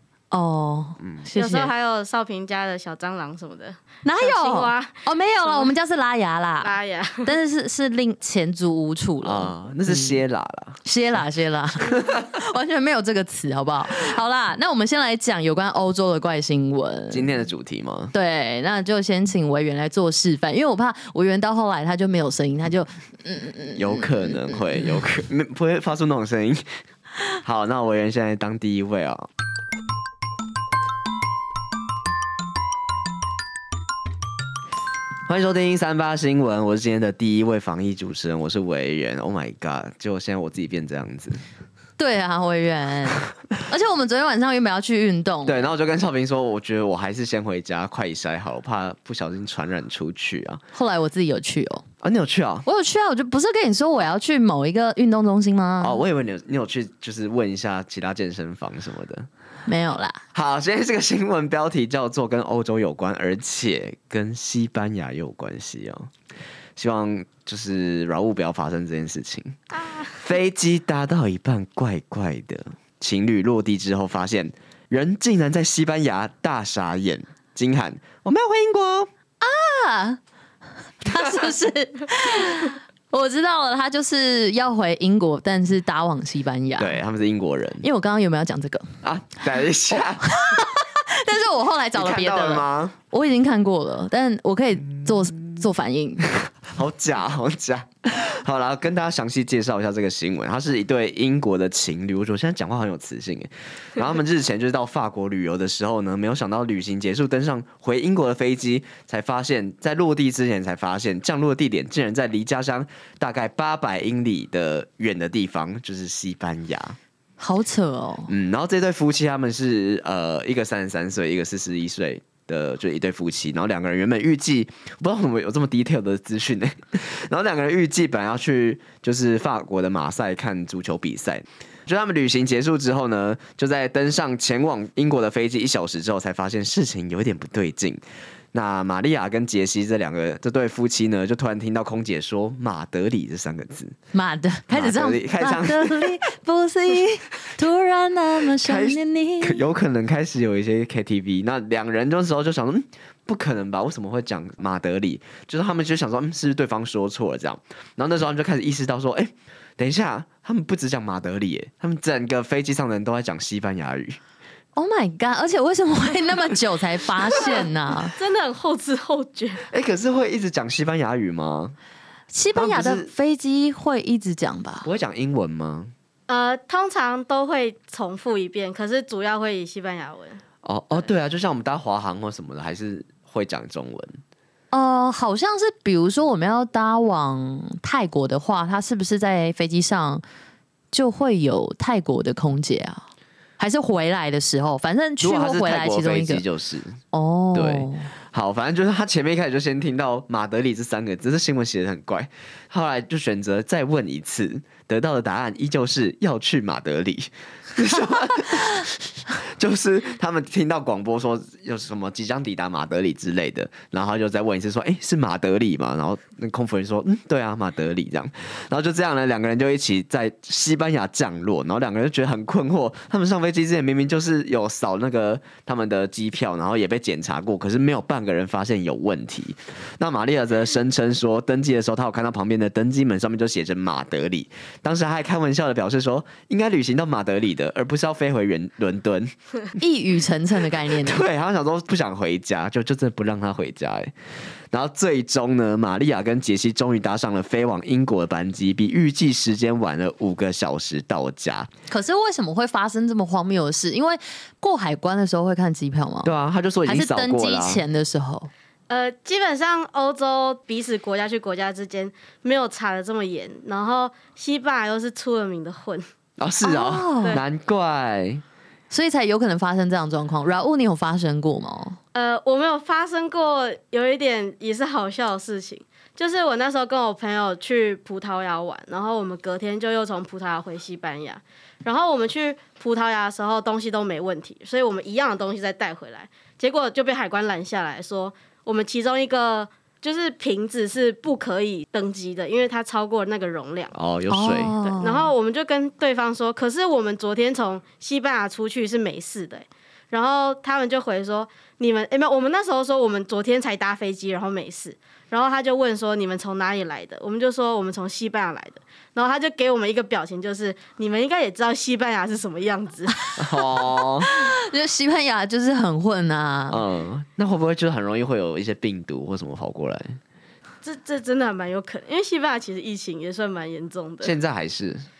哦，嗯谢哎有时谢候。还有少平家的小蟑螂什么的，哪小青有蛙？哦，没有了，我们家是拉牙啦，拉呀，但是是是另前足无处了。啊，那是歇啦啦。歇啦歇啦，完全没有这个词，好不好？好啦，那我们先来讲有关欧洲的怪新闻。今天的主题吗？对，那就先请维园来做示范，因为我怕维园到后来他就没有声音，他就有可能会，有可没不会发出那种声音。 好，那我原先来当第一位啊、欢迎收听三八新闻，我是今天的第一位防疫主持人，我是维人。Oh my god！结果现在我自己变这样子，对啊，维园。而且我们昨天晚上原本要去运动，对，然后我就跟少平说，我觉得我还是先回家快一筛好了，我怕不小心传染出去啊。后来我自己有去哦，啊，你有去啊？我有去啊，我就不是跟你说我要去某一个运动中心吗？哦，我以为你有你有去，就是问一下其他健身房什么的。没有啦，好，今天这个新闻标题叫做“跟欧洲有关，而且跟西班牙也有关系哦”。希望就是软物不要发生这件事情。飞机搭到一半，怪怪的，情侣落地之后发现人竟然在西班牙，大傻眼，惊喊：“我们要回英国！”哦 他是不是？我知道了，他就是要回英国，但是搭往西班牙。，对，他们是英国人因为我刚刚有没有讲这 个？啊。等一下，但是我后来哦找你了看别的到了了吗？嗯我已经看过了，但我可以做做反应。好假，好假。好啦，跟大家详细介绍一下这个新闻。它是一对英国的情侣，我觉得我现在讲话很有磁性耶。欸然后他们日前就是到法国旅游的时候呢，没有想到旅行结束登上回英国的飞机，才发现在落地之前才发现降落地点竟然在离家乡大概八百英里的远的地方，就是西班牙。好扯哦，嗯，然后这对夫妻他们是呃，一个三十三岁，一个四十一岁的，就一对夫妻。然后两个人原本预计，我不知道怎么有这么 detail 的资讯呢。 然后两个人预计本来要去就是法国的马赛看足球比赛。就他们旅行结束之后呢，就在登上前往英国的飞机一小时之后，才发现事情有一点不对劲。那玛利亚跟杰西这两个这对夫妻呢，就突然听到空姐说“马德里”这三个字，马的开始唱，马德里开始唱马德里不思议，突然那么想念你。可有可能开始有一些 KTV，那两人那时候就想说，嗯，不可能吧？为什么会讲马德里？就是他们就想说，嗯，是不是对方说错了这样？然后那时候他们就开始意识到说，哎、等一下，他们不只讲马德里，哎，他们整个飞机上的人都在讲西班牙语。 Oh my god！而且为什么会那么久才发现呢、 真的很后知后觉。哎、可是会一直讲西班牙语吗？西班牙他们的不是飞机会一直讲吧？不会讲英文吗？ 呃，通常都会重复一遍，可是主要会以西班牙文。哦哦，对啊，就像我们搭华航或什么的，还是会讲中文。呃，好像是，比如说我们要搭往泰国的话，它是不是在飞机上就会有泰国的空姐啊？还是回来的时候，反正去如果或他是回泰来国其中飞一机个就是。哦，对，好，反正就是他前面一开始就先听到马德里这三个字，这新闻写的很怪，后来就选择再问一次，得到的答案依旧是要去马德里， 就是他们听到广播说有什么即将抵达马德里之类的，然后他就再问一次说，哎、是马德里吗？然后那空服人说，嗯，对啊，马德里这样，然后就这样呢，两个人就一起在西班牙降落，然后两个人就觉得很困惑，他们上飞机之前明明就是有扫那个他们的机票，然后也被检查过，可是没有半个人发现有问题。那玛丽尔则声称说，登机的时候她有看到旁边的登机门上面就写着马德里，当时她还开玩笑的表示说，应该旅行到马德里的，而不是要飞回伦伦敦。。一语成谶的概念呢 对，他想说不想回家，就就真的不让他回家哎。然后最终呢，玛利亚跟杰西终于搭上了飞往英国的班机，比预计时间晚了五个小时到家。可是为什么会发生这么荒谬的事？因为过海关的时候会看机票吗？对啊，他就说已还经是扫登过机了啊、前的时候？呃，基本上欧洲彼此国家去国家之间没有查的这么严，然后西班牙又是出了名的混，啊，是啊、哦对难怪。所以才有可能发生这样的状况。然后你有发生过吗？呃，我没有发生过有一点也是好笑的事情，就是我那时候跟我朋友去葡萄牙玩，然后我们隔天就又从葡萄牙回西班牙，然后我们去葡萄牙的时候东西都没问题，所以我们一样的东西再带回来，结果就被海关拦下来说我们其中一个就是瓶子是不可以登机的，因为它超过那个容量。哦，有水，对，嗯然 后我们就跟对方说，可是我们昨天从西班牙出去是没事的欸、然后他们就回说，你们诶没有，我们那时候说我们昨天才搭飞机，然后没事。然后他就问说你们从哪里来的？我们就说我们从西班牙来的。然后他就给我们一个表情，就是你们应该也知道西班牙是什么样子。 哦，就西班牙就是很混啊，嗯，那会不会就是很容易会有一些病毒或什么跑过来？这这真的还蛮有可能，因为西班牙其实疫情也算蛮严重的。现在还是